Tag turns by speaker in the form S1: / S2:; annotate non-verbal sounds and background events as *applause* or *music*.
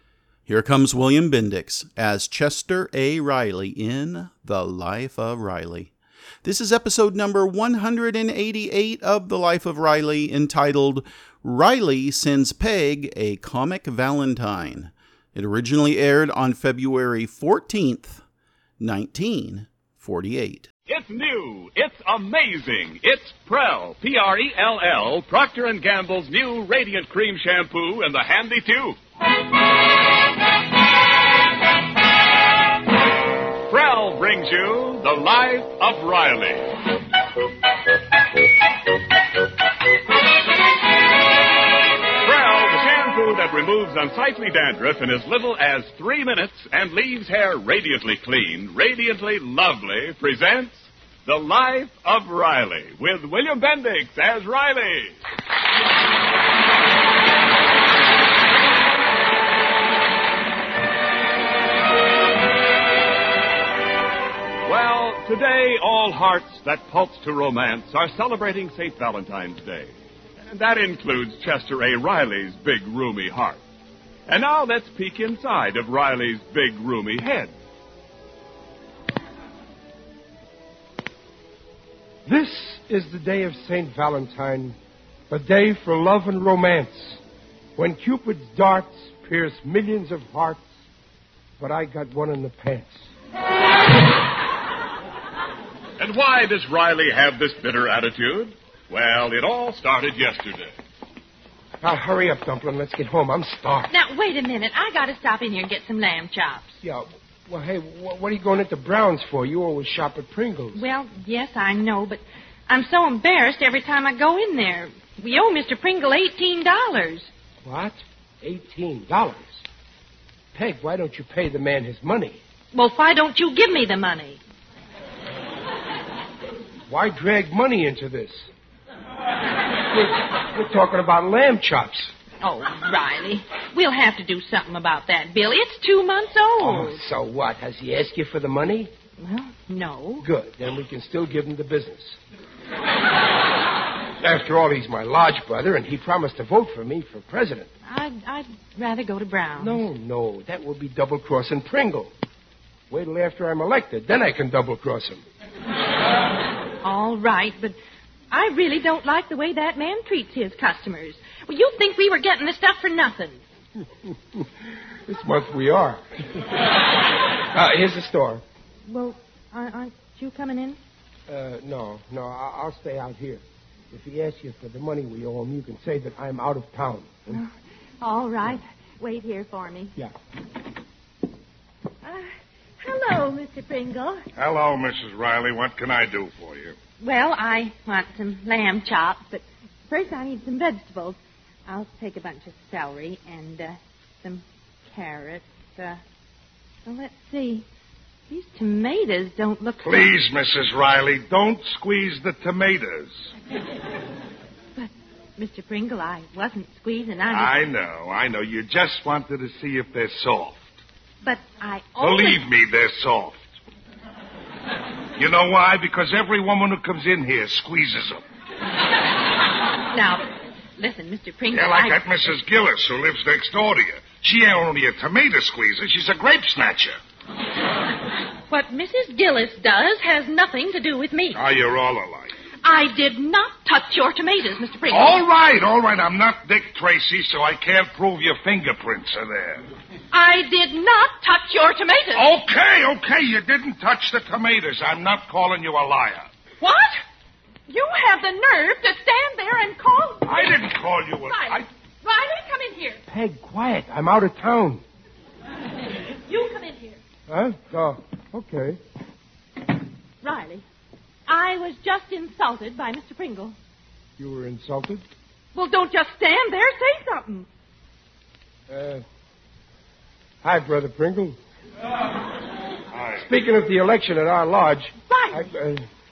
S1: Here comes William Bendix as Chester A. Riley in The Life of Riley. This is episode number 188 of The Life of Riley, entitled Riley Sends Peg a Comic Valentine. It originally aired on February 14th, 1948.
S2: It's new. It's amazing. It's Prell, P-R-E-L-L, E Procter & Gamble's new Radiant Cream Shampoo and the handy tube. Prell brings you The Life of Riley. Prell, the shampoo that removes unsightly dandruff in as little as three minutes and leaves hair radiantly clean, radiantly lovely, presents The Life of Riley with William Bendix as Riley. Well, today all hearts that pulse to romance are celebrating St. Valentine's Day. And that includes Chester A. Riley's big, roomy heart. And now let's peek inside of Riley's big, roomy head.
S3: This is the day of St. Valentine, a day for love and romance, when Cupid's darts pierce millions of hearts, but I got one in the pants.
S2: And why does Riley have this bitter attitude? Well, it all started yesterday.
S3: Now, hurry up, Dumplin'. Let's get home. I'm starved.
S4: Now, wait a minute. I gotta stop in here and get some lamb chops.
S3: Yeah, well, hey, wh- what are you going into Brown's for? You always shop at Pringles.
S4: Well, yes, I know, but I'm so embarrassed every time I go in there. We owe Mr. Pringle $18.
S3: What? Eighteen dollars? Peg, why don't you pay the man his money?
S4: Well, why don't you give me the money?
S3: Why drag money into this? *laughs* We're, we're talking about lamb chops.
S4: Oh, Riley, we'll have to do something about that bill. It's two months old.
S3: Oh, so what? Has he asked you for the money?
S4: Well, no.
S3: Good. Then we can still give him the business. After all, he's my lodge brother, and he promised to vote for me for president.
S4: I'd, I'd rather go to Brown.
S3: No, no, that would be double crossing Pringle. Wait till after I'm elected, then I can double cross him.
S4: All right, but I really don't like the way that man treats his customers. Well, you'd think we were getting the stuff for nothing.
S3: *laughs* This month we are. uh, here's the store.
S4: Well, aren't aren't you coming in?
S3: Uh, no, no, I- I'll stay out here. If he asks you for the money we owe him, you can say that I'm out of town.
S4: All right. Wait here for me.
S3: Yeah.
S4: Uh, hello, Mr. Pringle.
S5: Hello, Mrs. Riley. What can I do for you?
S4: Well, I want some lamb chops, but first I need some vegetables. I'll take a bunch of celery and uh, some carrots. Uh, well, let's see. These tomatoes don't look.
S5: Please,
S4: *laughs*
S5: Mrs. Riley, don't squeeze the tomatoes.
S4: Mr. Pringle, I wasn't squeezing. I.
S5: I know, I know. You just wanted to see if they're soft.
S4: But I only.
S5: Believe me, they're soft. You know why? Because every woman who comes in here squeezes them.
S4: Now, listen, Mr. Pringle.
S5: Yeah, like
S4: I...
S5: that Mrs. Gillis who lives next door to you. She ain't only a tomato squeezer, she's a grape snatcher.
S4: What Mrs. Gillis does has nothing to do with me.
S5: Oh, you're all alike.
S4: I did not touch your tomatoes, Mr. Pringle.
S5: All right, all right. I'm not Dick Tracy, so I can't prove your fingerprints are there.
S4: I did not touch your tomatoes.
S5: Okay, okay, you didn't touch the tomatoes. I'm not calling you a liar.
S4: What? You have the nerve to stand there and call
S5: I didn't call you a
S4: Riley.
S5: I,
S4: Riley, come in here.
S3: Peg, quiet. I'm out of town.
S4: You come in here.
S3: Huh? Oh, okay.
S4: Riley, I was just insulted by Mr. Pringle.
S3: You were insulted?
S4: Well, don't just stand there. Say something.
S3: Uh, hi, Brother Pringle.
S5: Uh, I-
S3: Speaking of the election at our lodge, I,
S4: Riley,
S3: uh,